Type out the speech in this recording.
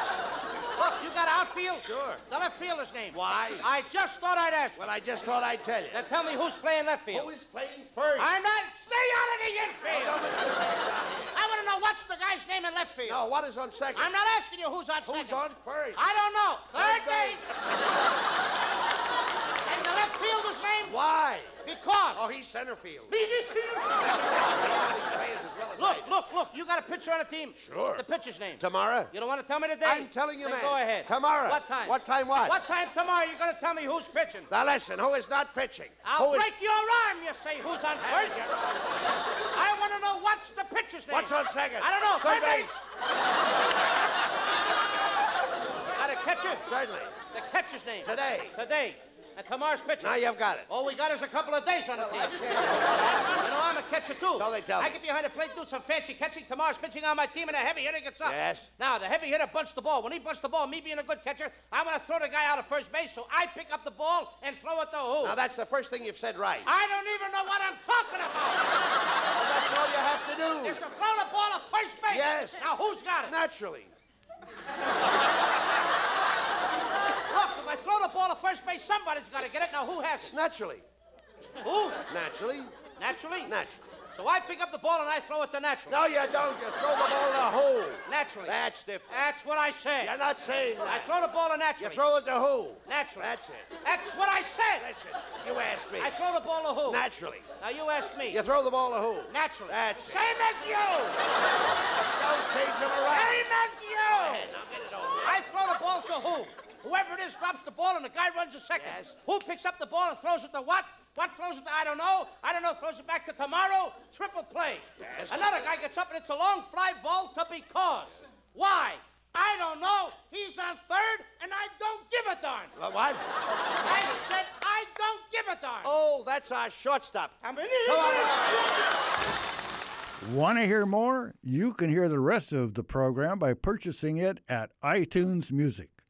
Look, you got outfield? Sure. The left fielder's name. Why? I just thought I'd ask. Well, I just thought I'd tell you. Now tell me who's playing left field. Who is playing first? I'm not. Stay out of the infield. Don't mention his names out here. I want to know what's the guy's name in left field. No, what is on second? I'm not asking you who's on Who's on second. first? I don't know. Third Third base. base. and the left fielder's name? Why? Because. Oh, he's center field. Me, this fielder- All these players as well as I Look, do. look, look. You got a pitcher on the team. Sure. The pitcher's name. Tomorrow? You don't want to tell me today? I'm telling you, then man. Go ahead. Tomorrow. What time? What time what? What time tomorrow you're going to tell me who's pitching? Now listen, who is not pitching? I'll Who is- break your arm, you say. Who's on first? I want to know what's the pitcher's name. What's on second? I don't know. Third Third base. Got a catcher? Certainly. The catcher's name. Today. Today. And tomorrow's pitcher. Now you've got it. All we got is a couple of days on the team. you know, I'm a catcher too. So they tell I me. get behind the plate, do some fancy catching. Tomorrow's pitching on my team, and a heavy hitter gets up. Yes. Now, the heavy hitter bunts the ball. When he bunts the ball, me being a good catcher, I want to throw the guy out of first base, so I pick up the ball and throw it to who? Now that's the first thing you've said right. I don't even know what I'm talking about. Well, that's all you have to It's do. to throw the ball at first base. Yes. Now, who's got it? Naturally. Look, if I throw the ball at first base, somebody's got to get it. Now, who has it? Naturally. Who? Naturally. Naturally. Naturally. So I pick up the ball and I throw it to Naturally. No, you don't. You throw the ball in a hole. Naturally. That's different. That's what I said. You're not saying I that. throw the ball to Naturally. You throw it to who? Naturally. That's it. That's what I said. Listen, you asked me. I throw the ball to who? Naturally. now you ask me. You throw the ball to who? Naturally. That's it. Same as you. Don't change them around. Same as you. Now get it over. with. I throw the ball to who? Whoever it is drops the ball and the guy runs a second. Yes. Who picks up the ball and throws it to what? What throws it to I don't know. I don't know. Throws it back to tomorrow. Triple play. Yes. Another guy gets up and it's a long fly ball to be cause. Why? I don't know. He's on third and I don't give a darn. Well, What? I said I don't give a darn. Oh, that's our shortstop. I'm an Come on. Want to hear more? You can hear the rest of the program by purchasing it at iTunes Music.